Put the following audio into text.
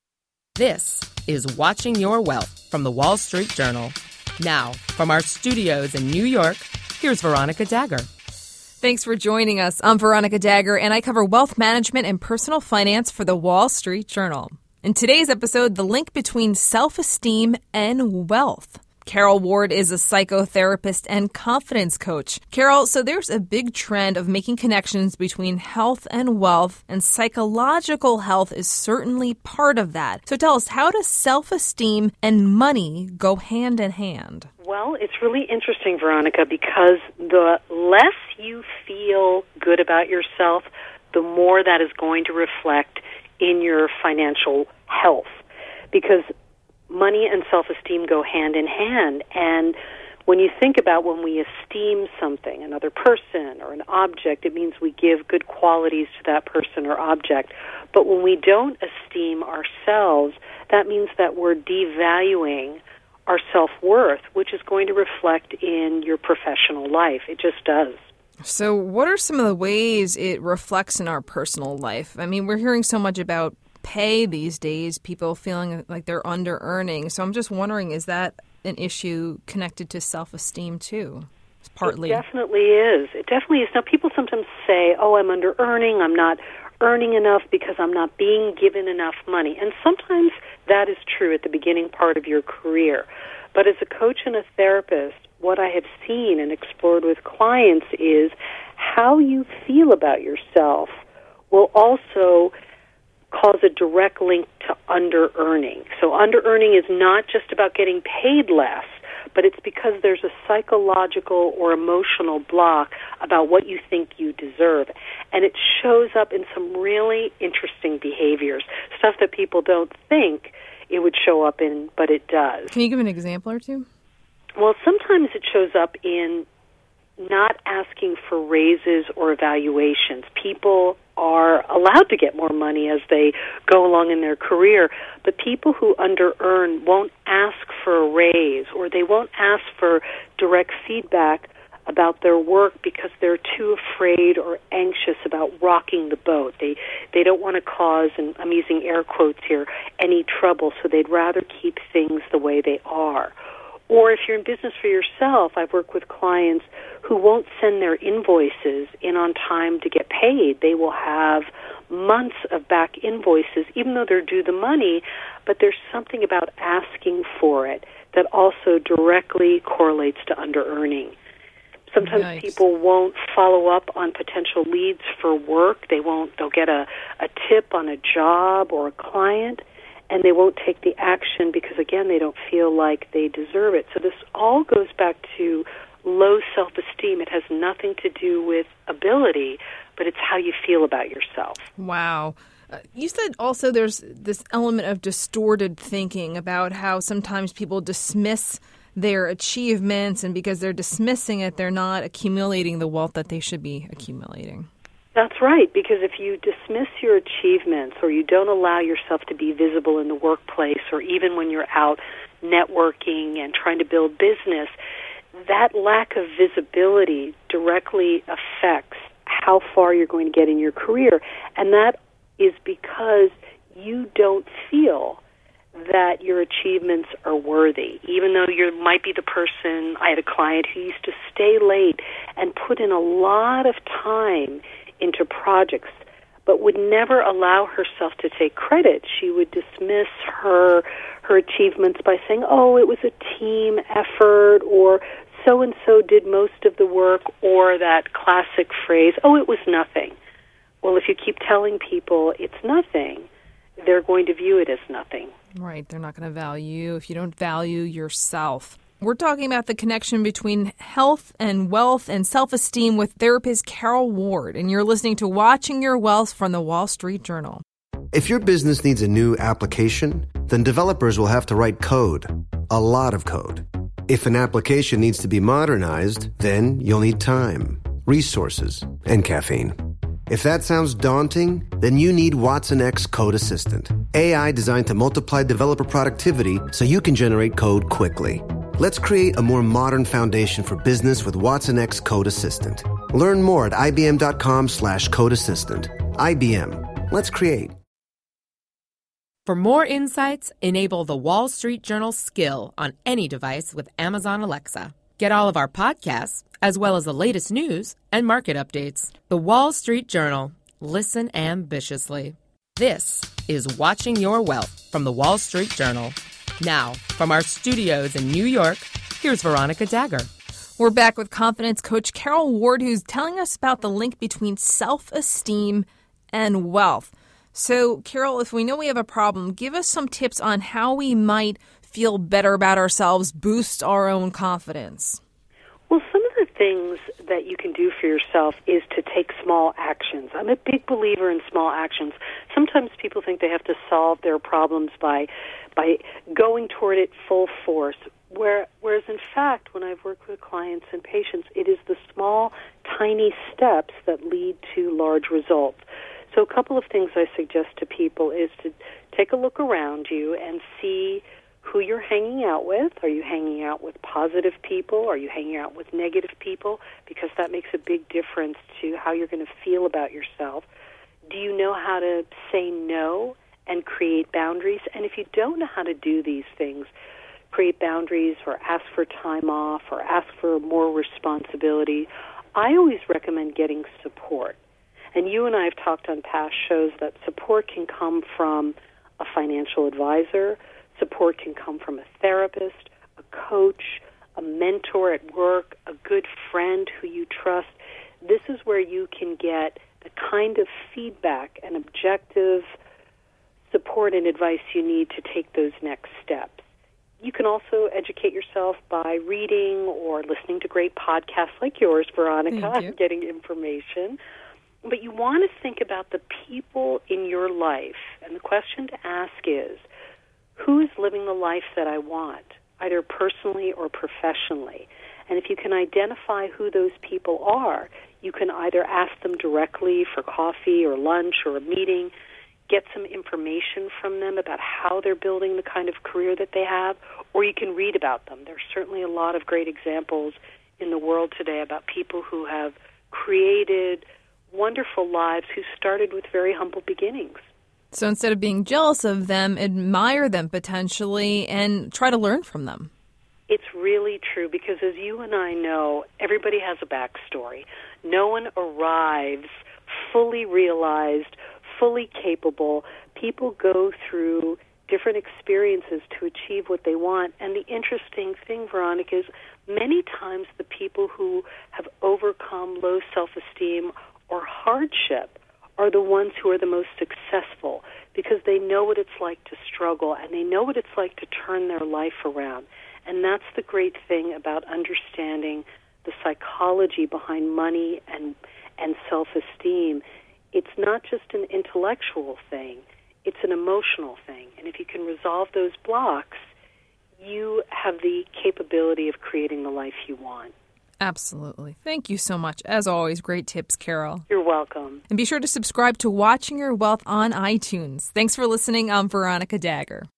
This is Watching Your Wealth from the Wall Street Journal. Now, from our studios in New York, here's Veronica Dagher. Thanks for joining us. I'm Veronica Dagher, and I cover wealth management and personal finance for the Wall Street Journal. In today's episode, the link between self esteem and wealth. Karol Ward is a psychotherapist and confidence coach. Karol, so there's a big trend of making connections between health and wealth, and psychological health is certainly part of that. So tell us, how does self esteem and money go hand in hand? Well, it's really interesting, Veronica, because the less you feel good about yourself, the more that is going to reflect in your financial health. Because money and self esteem go hand in hand. And when you think about when we esteem something, another person or an object, it means we give good qualities to that person or object. But when we don't esteem ourselves, that means that we're devaluing our self worth, which is going to reflect in your professional life. It just does. So, what are some of the ways it reflects in our personal life? I mean, we're hearing so much about pay these days, people feeling like they're under earning. So, I'm just wondering is that an issue connected to self esteem too? It's partly. It definitely is. It definitely is. Now, people sometimes say, oh, I'm under earning, I'm not earning enough because I'm not being given enough money. And sometimes that is true at the beginning part of your career. But as a coach and a therapist, what I have seen and explored with clients is how you feel about yourself will also cause a direct link to under earning. So under earning is not just about getting paid less, but it's because there's a psychological or emotional block about what you think you deserve. And it shows up in some really interesting behaviors, stuff that people don't think it would show up in, but it does. Can you give an example or two? Well, sometimes it shows up in not asking for raises or evaluations. People are allowed to get more money as they go along in their career, but people who under earn won't ask for a raise or they won't ask for direct feedback about their work because they're too afraid or anxious about rocking the boat. They they don't want to cause and I'm using air quotes here any trouble, so they'd rather keep things the way they are. Or if you're in business for yourself, I've worked with clients who won't send their invoices in on time to get paid. They will have months of back invoices, even though they're due the money, but there's something about asking for it that also directly correlates to under earning. Sometimes nice. people won't follow up on potential leads for work. They won't, they'll get a, a tip on a job or a client and they won't take the action because again they don't feel like they deserve it. So this all goes back to low self-esteem. It has nothing to do with ability, but it's how you feel about yourself. Wow. Uh, you said also there's this element of distorted thinking about how sometimes people dismiss their achievements and because they're dismissing it they're not accumulating the wealth that they should be accumulating. That's right, because if you dismiss your achievements or you don't allow yourself to be visible in the workplace or even when you're out networking and trying to build business, that lack of visibility directly affects how far you're going to get in your career. And that is because you don't feel that your achievements are worthy, even though you might be the person. I had a client who used to stay late and put in a lot of time into projects, but would never allow herself to take credit. She would dismiss her her achievements by saying, "Oh, it was a team effort," or "So and so did most of the work," or that classic phrase, "Oh, it was nothing." Well, if you keep telling people it's nothing, they're going to view it as nothing. Right. They're not going to value if you don't value yourself. We're talking about the connection between health and wealth and self esteem with therapist Karol Ward, and you're listening to Watching Your Wealth from the Wall Street Journal. If your business needs a new application, then developers will have to write code, a lot of code. If an application needs to be modernized, then you'll need time, resources, and caffeine. If that sounds daunting, then you need watsonx Code Assistant. AI designed to multiply developer productivity so you can generate code quickly. Let's create a more modern foundation for business with watsonx Code Assistant. Learn more at ibm.com slash code assistant. IBM. Let's create. For more insights, enable the Wall Street Journal skill on any device with Amazon Alexa. Get all of our podcasts, as well as the latest news and market updates. The Wall Street Journal. Listen ambitiously. This is Watching Your Wealth from the Wall Street Journal. Now, from our studios in New York, here's Veronica Dagher. We're back with confidence coach Karol Ward, who's telling us about the link between self esteem and wealth. So, Karol, if we know we have a problem, give us some tips on how we might feel better about ourselves, boost our own confidence. Well, some of the things that you can do for yourself is to take small actions. I'm a big believer in small actions. Sometimes people think they have to solve their problems by by going toward it full force. Where, whereas in fact, when I've worked with clients and patients, it is the small, tiny steps that lead to large results. So, a couple of things I suggest to people is to take a look around you and see who you're hanging out with. Are you hanging out with positive people? Are you hanging out with negative people? Because that makes a big difference to how you're going to feel about yourself. Do you know how to say no and create boundaries? And if you don't know how to do these things, create boundaries or ask for time off or ask for more responsibility, I always recommend getting support. And you and I have talked on past shows that support can come from a financial advisor, support can come from a therapist, a coach, a mentor at work, a good friend who you trust. This is where you can get the kind of feedback and objective support and advice you need to take those next steps. You can also educate yourself by reading or listening to great podcasts like yours, Veronica, you. getting information. But you want to think about the people in your life. And the question to ask is who's living the life that I want, either personally or professionally? And if you can identify who those people are, you can either ask them directly for coffee or lunch or a meeting, get some information from them about how they're building the kind of career that they have, or you can read about them. There's certainly a lot of great examples in the world today about people who have created wonderful lives who started with very humble beginnings. So instead of being jealous of them, admire them potentially and try to learn from them. It's really true because, as you and I know, everybody has a backstory. No one arrives fully realized, fully capable. People go through different experiences to achieve what they want. And the interesting thing, Veronica, is many times the people who have overcome low self esteem or hardship are the ones who are the most successful because they know what it's like to struggle and they know what it's like to turn their life around. And that's the great thing about understanding the psychology behind money and and self-esteem. It's not just an intellectual thing, it's an emotional thing. And if you can resolve those blocks, you have the capability of creating the life you want. Absolutely. Thank you so much. As always, great tips, Karol. You're welcome. And be sure to subscribe to Watching Your Wealth on iTunes. Thanks for listening. I'm Veronica Dagher.